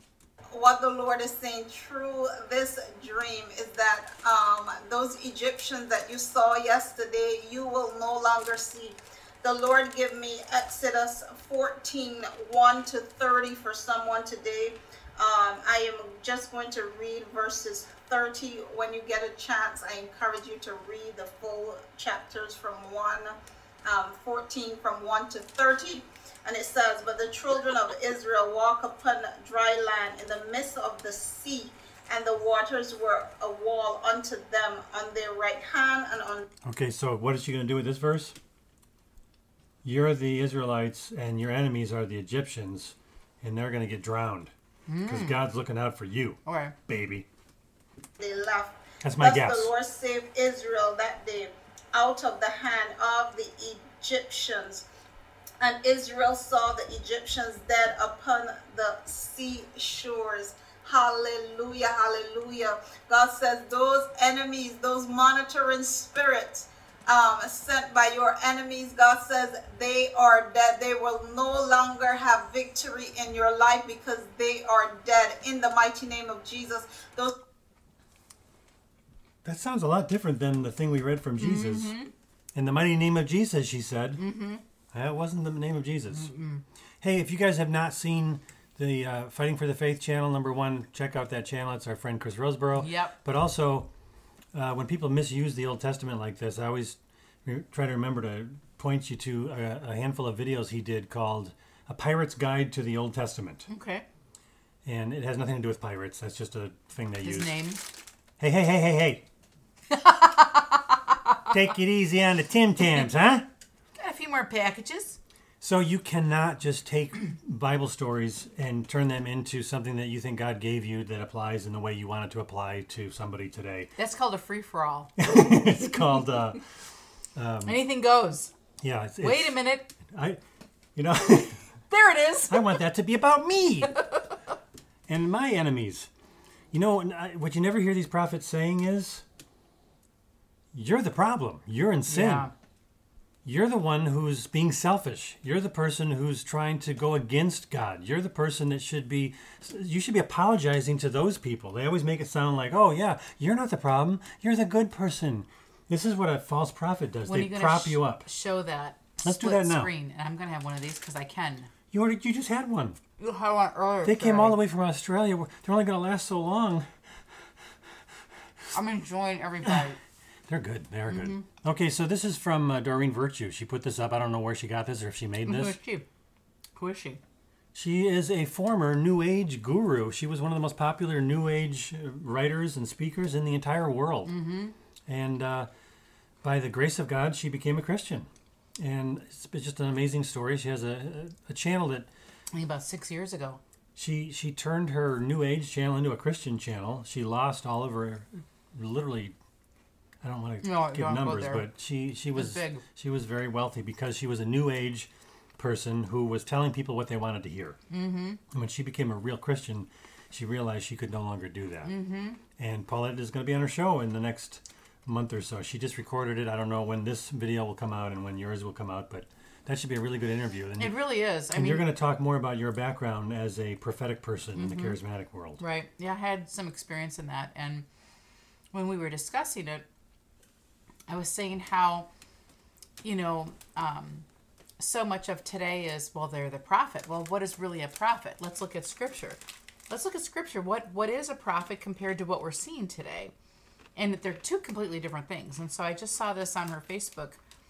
what the Lord is saying through this dream is that um, those Egyptians that you saw yesterday, you will no longer see. The Lord give me Exodus 14 1 to 30 for someone today. Um, I am just going to read verses 30. When you get a chance, I encourage you to read the full chapters from 1 um, 14 from 1 to 30. And it says, But the children of Israel walk upon dry land in the midst of the sea, and the waters were a wall unto them on their right hand and on okay. So what is she going to do with this verse? You're the Israelites, and your enemies are the Egyptians, and they're going to get drowned because God's looking out for you, Hmm. Okay. baby. they left. That's my Thus guess. The Lord saved Israel that day out of the hand of the Egyptians. And Israel saw the Egyptians dead upon the seashores. Hallelujah, hallelujah. God says, Those enemies, those monitoring spirits um, sent by your enemies, God says, they are dead. They will no longer have victory in your life because they are dead. In the mighty name of Jesus, those That sounds a lot different than the thing we read from Jesus. Mm-hmm. In the mighty name of Jesus, she said. Mm-hmm. That wasn't the name of Jesus. Hey, if you guys have not seen the uh, Fighting for the Faith channel, number one, check out that channel. It's our friend Chris Roseborough. Yep. But also, uh, when people misuse the Old Testament like this, I always re- try to remember to point you to a, a handful of videos he did called A Pirate's Guide to the Old Testament. Okay. And it has nothing to do with pirates. That's just a thing they His use. name. Hey, hey, hey, hey, hey. Take it easy on the Tim Tams, huh? Got a few more packages. So you cannot just take Bible stories and turn them into something that you think God gave you that applies in the way you want it to apply to somebody today. That's called a free for all. It's called, uh, um, Anything goes. yeah. It's, Wait a it's- minute. I, you know, There it is. I want that to be about me and my enemies. You know, and I- what you never hear these prophets saying is, "You're the problem. You're in sin." You're the one who's being selfish. You're the person who's trying to go against God. You're the person that should be, you should be apologizing to those people. They always make it sound like, oh, yeah, you're not the problem. You're the good person. This is what a false prophet does. When are they you gonna prop sh- you up. Show that. Let's do split that now. Screen, and I'm gonna have one of these because I can. You ordered, you just had one. You had one earlier. They came all the way from Australia. They're only going to last so long. I'm enjoying everybody. They're good. They are good. Okay, so this is from uh, Doreen Virtue. She put this up. I don't know where she got this or if she made Who this. is she? Who is she? She is a former New Age guru. She was one of the most popular New Age uh, writers and speakers in the entire world. Mm-hmm. And uh, by the grace of God, she became a Christian. And it's it's just an amazing story. She has a, a channel that I think about six years ago. she she turned her New Age channel into a Christian channel. She lost all of her, literally, I don't want to No, give don't go numbers, there. but she she was big. she was very wealthy because she was a New Age person who was telling people what they wanted to hear. Mm-hmm. And when she became a real Christian, she realized she could no longer do that. Mm-hmm. And Paulette is going to be on her show in the next month or so. She just recorded it. I don't know when this video will come out and when yours will come out, but that should be a really good interview. And It really is. I and mean, Mm-hmm. you're going to talk more about your background as a prophetic person in the charismatic world. Right. Yeah, I had some experience in that. And when we were discussing it, I was saying how, you know, um, so much of today is, well, they're the prophet. Well, what is really a prophet? Let's look at scripture. Let's look at scripture. What what is a prophet compared to what we're seeing today? And that they're two completely different things. And so I just saw this on her Facebook